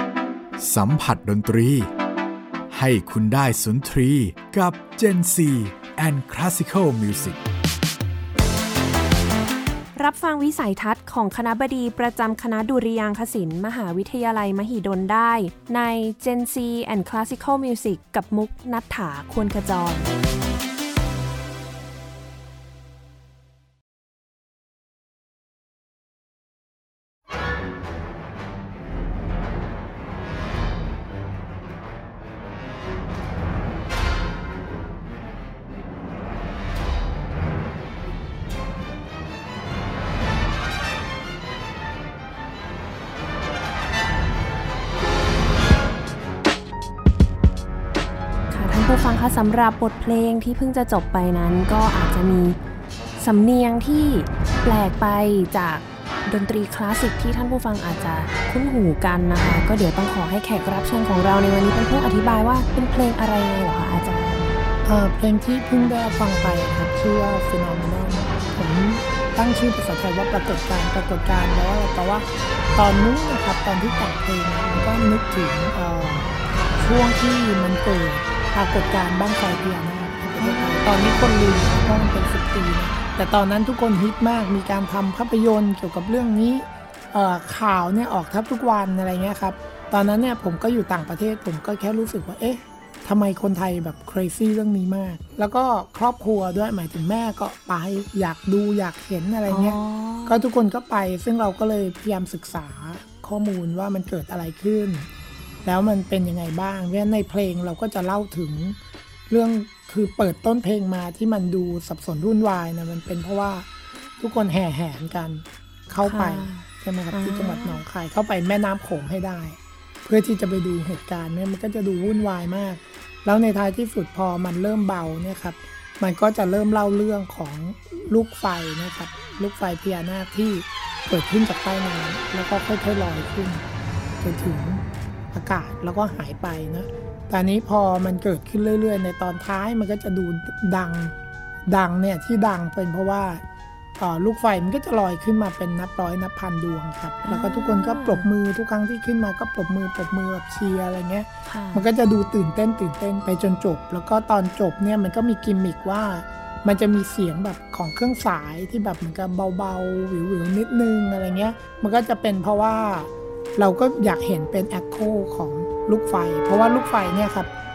สัมผัสดนตรี ให้คุณได้สุนทรีกับ Gen C and Classical Music รับฟังวิสัยทัศน์ของคณะบดีประจำคณะดุริยางคศิลป์มหาวิทยาลัยมหิดลได้ ใน Gen C and Classical Music กับมุกนัฐถาควรขจร สำหรับบทเพลงที่เพิ่งจะจบไปนั้นก็อาจจะมีสำเนียงที่แปลกไปจากดนตรีคลาสสิกที่ท่านผู้ฟังอาจจะคุ้นหูกันนะคะ ก็เดี๋ยวต้องขอให้แขกรับเชิญของเราในวันนี้เป็นผู้อธิบายว่าเป็นเพลงอะไรไงเหรอคะอาจารย์เพลงที่เพิ่งได้ฟังไปครับชื่อว่า Phenomenon ผมตั้งชื่อภาษาไทยว่าปรากฏการปรากฏการณ์แล้วแต่ว่าตอนนู้นนะครับตอนที่แต่งเพลงมันก็นึกถึงช่วงที่มันเกิด รากฏการณ์บ้างไฟพญานาคในประเทศไทยตอนนี้คนลืมนะเพราะมันเป็นสิบปีนะแต่ตอนนั้นทุกคนฮิตมากมีการทำภาพยนตร์เกี่ยวกับเรื่องนี้เอ่อข่าวเนี่ยออกแทบทุกวันอะไรเงี้ยครับตอนนั้นเนี่ยผมก็อยู่ต่างประเทศผมก็แค่รู้สึกว่าเอ๊ะทำไมคนไทยแบบ crazy เรื่องนี้มาก แล้วก็ครอบครัวด้วยหมายถึงแม่ก็ไปอยากดูอยากเห็นอะไรเงี้ย ก็ทุกคนก็ไป ซึ่งเราก็เลยพยายามศึกษาข้อมูลว่ามันเกิดอะไรขึ้น แล้วมันเป็นยังไงบ้างเพราะฉะนั้นในเพลงเราก็จะเล่าถึงเรื่องคือเปิดต้นเพลงมาที่มันดูสับสนรุ่นวายนะมันเป็นเพราะว่าทุกคนแห่แหนกันเข้าไปค่ะใช่ไหมครับอ่าที่จังหวัดหนองคายเข้าไปแม่น้ำโขงให้ได้ เพื่อที่จะไปดูเหตุการณ์เนี่ยมันก็จะดูวุ่นวายมาก แล้วในท้ายที่สุดพอมันเริ่มเบาเนี่ยครับมันก็จะเริ่มเล่าเรื่องของลูกไฟนะครับลูกไฟพญานาคที่เกิดขึ้นจากใต้น้ำแล้วก็ค่อยๆลอยขึ้นจนถึง อากาศแล้วก็หายไปนะแต่อันนี้พอมันเกิดขึ้นเรื่อยๆ ในตอนท้ายมันก็จะดูดังดังเนี่ยที่ดังเป็นเพราะว่าเอ่อลูกไฟมันก็จะลอยขึ้นมาเป็นนับร้อยนับพันดวงครับ แล้วก็ทุกคนก็ปรบมือทุกครั้งที่ขึ้นมาก็ปรบมือปรบมือแบบเชียร์อะไรเงี้ยค่ะมันก็จะดูตื่นเต้นตื่นเต้นไปจนจบ แล้วก็ตอนจบเนี่ยมันก็มีกิมมิกว่า มันจะมีเสียงแบบของเครื่องสายที่แบบเหมือนกับเบาๆ วิวๆนิดนึงอะไรเงี้ย มันก็จะเป็นเพราะว่า เราก็อยากเห็นเป็น Echo ของลูกไฟ เพราะว่าลูกไฟเนี่ยครับ